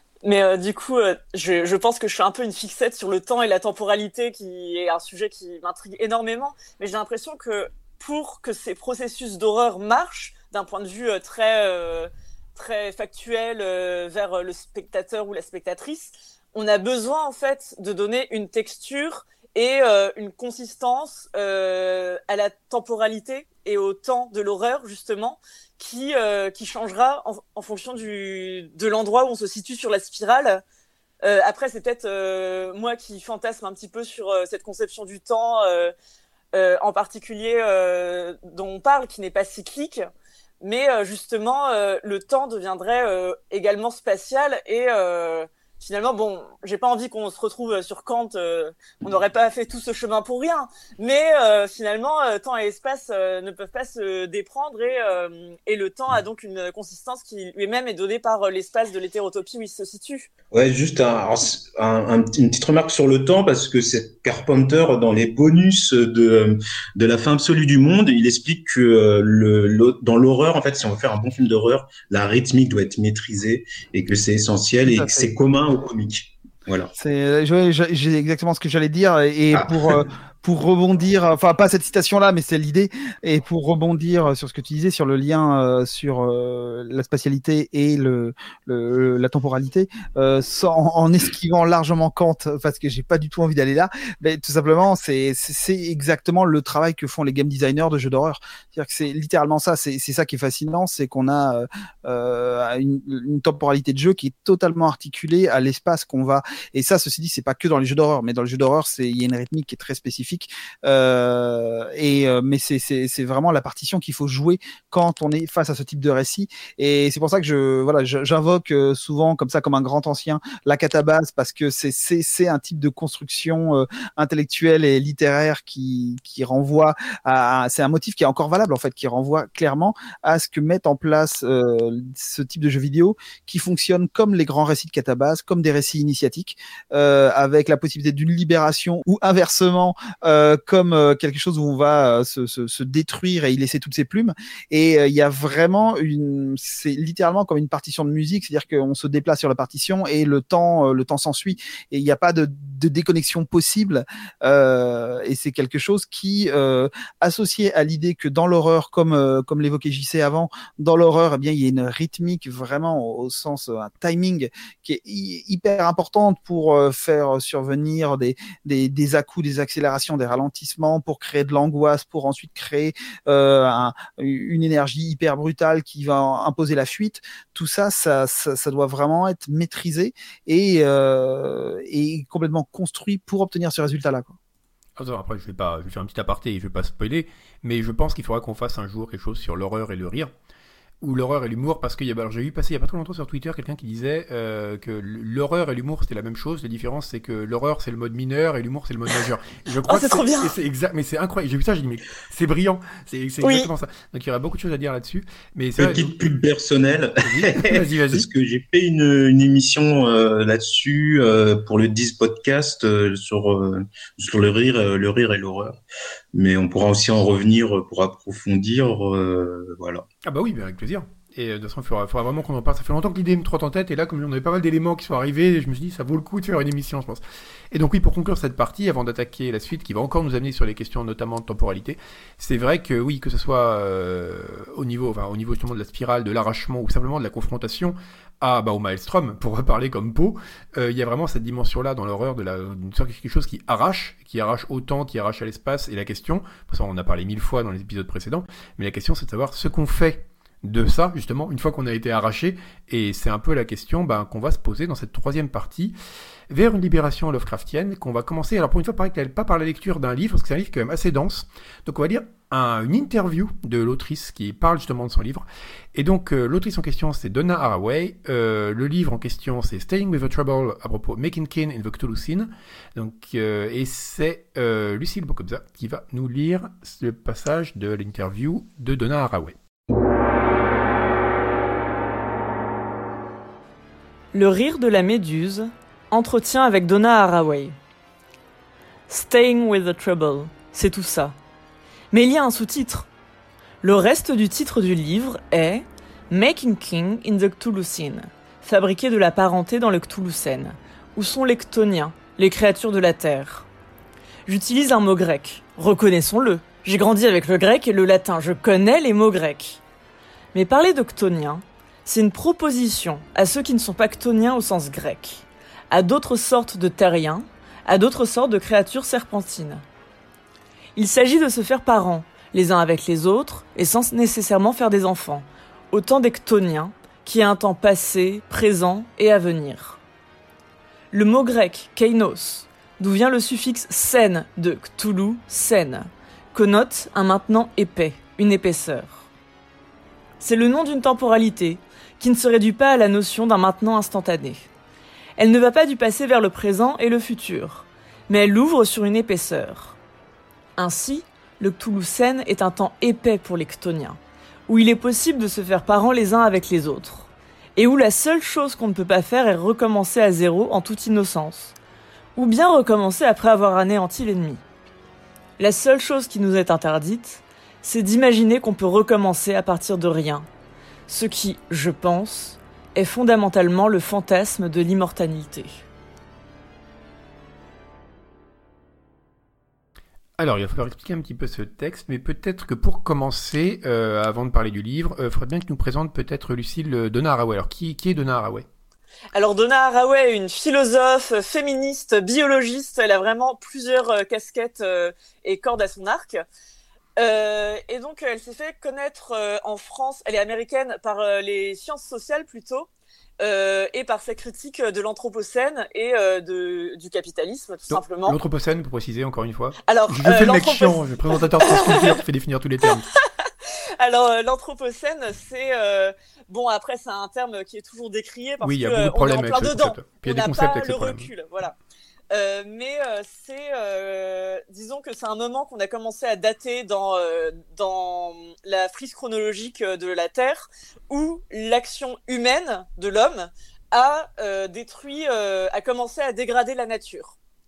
Mais euh, du coup, euh, je, pense que je suis un peu une fixette sur le temps et la temporalité, qui est un sujet qui m'intrigue énormément. Mais j'ai l'impression que pour que ces processus d'horreur marchent, d'un point de vue euh, très très factuel vers le spectateur ou la spectatrice, on a besoin en fait de donner une texture et une consistance à la temporalité et au temps de l'horreur justement qui qui changera en, en fonction du de l'endroit où on se situe sur la spirale. après, c'est peut-être moi qui fantasme un petit peu sur cette conception du temps, en particulier dont on parle, qui n'est pas cyclique, mais justement le temps deviendrait également spatial et finalement, bon, j'ai pas envie qu'on se retrouve euh, sur Kant, euh, on n'aurait pas fait tout ce chemin pour rien. Mais euh, finalement, temps et espace ne peuvent pas se déprendre et, et le temps a donc une consistance qui lui-même est donnée par l'espace de l'hétérotopie où il se situe. Ouais, juste un, un, une petite remarque sur le temps parce que c'est Carpenter dans les bonus de de la fin absolue du monde, il explique que le, dans l'horreur, en fait, si on veut faire un bon film d'horreur, la rythmique doit être maîtrisée et que c'est essentiel et que c'est commun comique. Voilà. C'est, j'ai exactement ce que j'allais dire et ah. pour euh, pour rebondir, enfin pas cette citation-là, mais c'est l'idée, et pour rebondir sur ce que tu disais sur le lien euh, sur euh, la spatialité et le, le la temporalité, euh, sans, en esquivant largement Kant, parce que j'ai pas du tout envie d'aller là, mais tout simplement c'est exactement le travail que font les game designers de jeux d'horreur. C'est-à-dire que c'est littéralement ça, c'est ça qui est fascinant, c'est qu'on a euh, une, une temporalité de jeu qui est totalement articulée à l'espace qu'on va, et ça, ceci dit, c'est pas que dans les jeux d'horreur, mais dans les jeux d'horreur, c'est il y a une rythmique qui est très spécifique euh, et euh, mais c'est vraiment la partition qu'il faut jouer quand on est face à ce type de récit. Et c'est pour ça que je voilà j'invoque euh, souvent comme ça comme un grand ancien la catabase parce que c'est c'est un type de construction intellectuelle et littéraire qui qui renvoie à, c'est un motif qui est encore valable en fait qui renvoie clairement à ce que met en place ce type de jeu vidéo qui fonctionne comme les grands récits de catabase, comme des récits initiatiques, avec la possibilité d'une libération ou inversement euh, comme euh, quelque chose où on va euh, se, se, se, détruire et y laisser toutes ses plumes. Et il y a vraiment une, c'est littéralement comme une partition de musique, c'est-à-dire qu'on se déplace sur la partition et le temps, le temps s'ensuit et il n'y a pas de, de, déconnexion possible. et c'est quelque chose qui, associé à l'idée que dans l'horreur, comme comme l'évoquait JC avant, dans l'horreur, eh bien il y a une rythmique vraiment au, sens un timing qui est hyper importante pour faire survenir des des, des à des accélérations des ralentissements, pour créer de l'angoisse, pour ensuite créer euh, une énergie hyper brutale qui va imposer la fuite. Tout ça, ça, ça, doit vraiment être maîtrisé et, euh, et complètement construit pour obtenir ce résultat-là. après, je vais pas, je vais faire un petit aparté et je vais pas spoiler, mais je pense qu'il faudra qu'on fasse un jour quelque chose sur l'horreur et le rire ou l'horreur et l'humour parce qu'il y a alors j'ai vu passer il y a pas trop longtemps sur Twitter quelqu'un qui disait euh, que l'horreur et l'humour c'était la même chose. La différence c'est que l'horreur c'est le mode mineur et l'humour c'est le mode majeur. Je crois oh, c'est trop bien. c'est exact mais c'est incroyable. J'ai vu ça j'ai dit mais c'est brillant. C'est exactement ça. Donc il y aurait beaucoup de choses à dire là-dessus. Mais petite pub personnelle. Vas-y vas-y. Parce que j'ai fait une, une émission euh, là-dessus euh, pour le 10 podcast euh, sur euh, sur le rire le rire et l'horreur mais on pourra aussi en revenir pour approfondir voilà ah bah oui, avec plaisir. Et euh, de toute façon, il faudra, vraiment qu'on en parle. Ça fait longtemps que l'idée me trotte en tête, et là, comme on avait pas mal d'éléments qui sont arrivés, je me suis dit, ça vaut le coup de faire une émission, je pense. Et donc oui, pour conclure cette partie, avant d'attaquer la suite, qui va encore nous amener sur les questions notamment de temporalité, c'est vrai que oui, que ce soit euh, au niveau, enfin, au niveau justement de la spirale, de l'arrachement, ou simplement de la confrontation à, bah, au Maelstrom, pour parler comme Poe, euh, il y a vraiment cette dimension-là dans l'horreur de la, quelque chose qui arrache, qui arrache autant, qui arrache à l'espace, et la question, parce qu'on en a parlé mille fois dans les épisodes précédents, mais la question c'est de savoir ce qu'on fait de ça, justement, une fois qu'on a été arraché. Et c'est un peu la question ben, qu'on va se poser dans cette troisième partie, vers une libération Lovecraftienne, qu'on va commencer, alors pour une fois, pas par la lecture d'un livre, parce que c'est un livre quand même assez dense. Donc on va lire une interview de l'autrice qui parle justement de son livre. Et donc euh, l'autrice en question, c'est Donna Haraway. Euh, le livre en question, c'est Staying with the Trouble à propos Making Kin in the Cthulhu Scene. Donc, euh, et c'est Lucille Bocobza qui va nous lire le passage de l'interview de Donna Haraway. Le rire de la méduse, entretien avec Donna Haraway. Staying with the Trouble, c'est tout ça. Mais il y a un sous-titre. Le reste du titre du livre est Making King in the Cthulhucene, fabriqué de la parenté dans le Cthulhucène, où sont les Ctoniens, les créatures de la Terre. J'utilise un mot grec, reconnaissons-le. J'ai grandi avec le grec et le latin, je connais les mots grecs. Mais parler de Ctoniens, c'est une proposition à ceux qui ne sont pas ctoniens au sens grec, à d'autres sortes de terriens, à d'autres sortes de créatures serpentines. Il s'agit de se faire parents, les uns avec les autres, et sans nécessairement faire des enfants, autant des Chtoniens, qui a un temps passé, présent et à venir. Le mot grec kainos, d'où vient le suffixe sen de Cthulhu, sen, connote un maintenant épais, une épaisseur. C'est le nom d'une temporalité qui ne se réduit pas à la notion d'un maintenant instantané. Elle ne va pas du passé vers le présent et le futur, mais elle l'ouvre sur une épaisseur. Ainsi, le Cthulhu-Sen est un temps épais pour les Chtoniens, où il est possible de se faire parents les uns avec les autres, et où la seule chose qu'on ne peut pas faire est recommencer à zéro en toute innocence, ou bien recommencer après avoir anéanti l'ennemi. La seule chose qui nous est interdite, c'est d'imaginer qu'on peut recommencer à partir de rien, ce qui, je pense, est fondamentalement le fantasme de l'immortalité. Alors, il va falloir expliquer un petit peu ce texte, mais peut-être que pour commencer, euh, avant de parler du livre, il euh, faudrait bien que tu nous présentes peut-être Lucille euh, Donna Haraway. Alors, qui, est Donna Haraway? Alors Donna Haraway est une philosophe, féministe, biologiste. Elle a vraiment plusieurs casquettes et cordes à son arc. et donc elle s'est fait connaître en France, elle est américaine, par les sciences sociales plutôt. Euh, et par sa critique de l'anthropocène et euh, de, du capitalisme, tout simplement. L'anthropocène, pour préciser encore une fois. Alors, je fais le mec chiant, je présentateur de qui fait définir tous les termes. Alors, euh, l'anthropocène, c'est bon. Après, c'est un terme qui est toujours décrié parce oui, de on est en plein dedans. Puis il y a des concepts avec le recul, voilà. Euh, mais euh, c'est, euh, disons que c'est un moment qu'on a commencé à dater dans, dans la frise chronologique de la Terre, où l'action humaine de l'homme a détruit, a commencé à dégrader la nature.